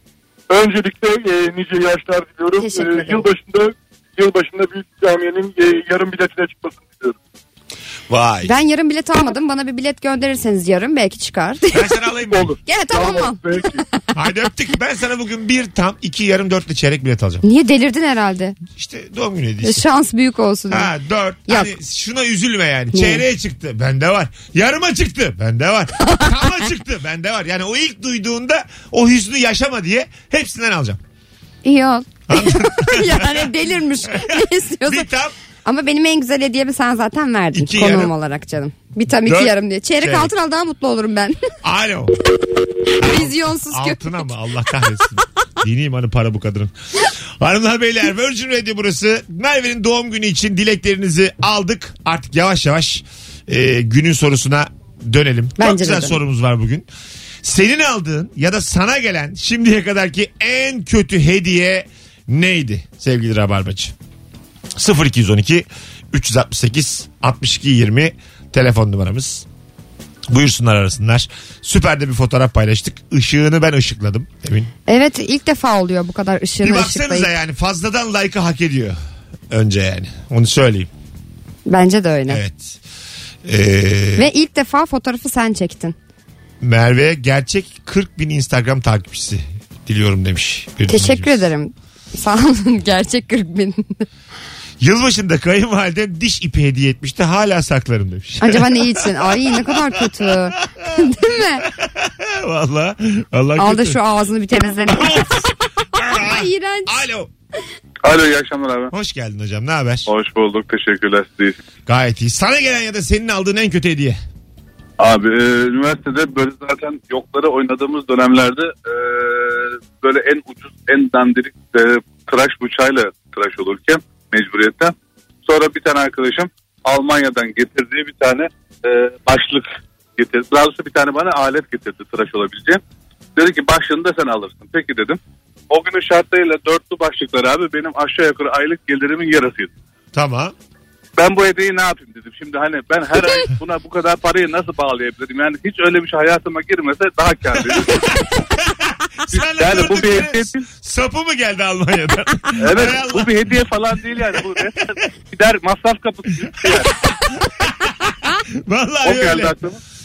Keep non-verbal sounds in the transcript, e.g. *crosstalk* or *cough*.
Öncelikle e, nice yaşlar diliyorum. Teşekkür ederim. E, yılbaşında, yılbaşında büyük camiyenin e, yarım biletine çıkmasını diliyorum. Vay. Ben yarın bilet almadım. Bana bir bilet gönderirseniz yarın belki çıkar. *laughs* Ben sana alayım. mı? Olur. Gene tamam al. Peki. Hadi öptük. Ben sana bugün bir tam iki yarım dörtlü çeyrek bilet alacağım. Niye delirdin herhalde? İşte doğum günü E, hediyesi. Şans büyük olsun. Ha dört. Yok. Hani şuna üzülme yani. Çeyreğe çıktı. Bende var. Yarıma çıktı. Bende var. *laughs* Tama çıktı. Bende var. Yani o ilk duyduğunda o hüznü yaşama diye hepsinden alacağım. İyi ol. *laughs* yani delirmiş. Ne istiyorsun? Bir tam Ama benim en güzel hediyemi sen zaten verdin. İki konuğum yarım. olarak canım. Bir tam iki Dört. şey. yarım diye. Çeyrek, Çeyrek. altın al daha mutlu olurum ben. *laughs* alo. Vizyonsuz köpek. Altına mı? Allah kahretsin. Diniyim hanım para bu kadının. Hanımlar beyler Virgin Radio burası. Merve'nin doğum günü için dileklerinizi aldık. Artık yavaş yavaş e, günün sorusuna dönelim. Çok Bence de güzel dönelim. sorumuz var bugün. Senin aldığın ya da sana gelen şimdiye kadarki en kötü hediye neydi sevgili Rabarbacı? 0212 368 62 20 telefon numaramız. Buyursunlar arasınlar. Süper de bir fotoğraf paylaştık. Işığını ben ışıkladım. Emin. Evet ilk defa oluyor bu kadar Bir ışığını baksanıza ışıklayıp. yani fazladan like'ı hak ediyor. Önce yani. Onu söyleyeyim. Bence de öyle. Evet. Ee, Ve ilk defa fotoğrafı sen çektin. Merve'ye gerçek 40 bin Instagram takipçisi diliyorum demiş. bir Teşekkür dinleyicimiz. ederim. Sağ olun. *laughs* Gerçek 40 *laughs* bin. Yılbaşında kayınvalidem diş ipi hediye etmişti. Hala saklarım demiş. *laughs* Acaba ne için? Ay ne kadar kötü. *laughs* Değil mi? Valla. Allah Al da kötü. şu ağzını bir *laughs* temizle. Ay iğrenç. Alo. Alo iyi akşamlar abi. Hoş geldin hocam. Ne haber? Hoş bulduk teşekkürler siz. Gayet iyi. Sana gelen ya da senin aldığın en kötü hediye. Abi e, üniversitede böyle zaten yokları oynadığımız dönemlerde e, böyle en ucuz en dandirik e, tıraş bıçağıyla tıraş olurken mecburiyetten. Sonra bir tane arkadaşım Almanya'dan getirdiği bir tane e, başlık getirdi. Daha doğrusu bir tane bana alet getirdi tıraş olabileceğim. Dedi ki başlığını da sen alırsın. Peki dedim. O günün şartlarıyla dörtlü başlıklar abi benim aşağı yukarı aylık gelirimin yarısıydı. Tamam. ben bu hediyeyi ne yapayım dedim. Şimdi hani ben her *laughs* ay buna bu kadar parayı nasıl bağlayabilirim? Yani hiç öyle bir şey hayatıma girmese daha kârlıydı. Sen *laughs* Yani gördük bu bir ya. hediye değil. Sapı mı *laughs* geldi Almanya'dan? Evet Hay Allah. bu bir hediye falan değil yani. Bu resmen gider masraf kapısı. şey Yani. Vallahi O geldi öyle. aklıma.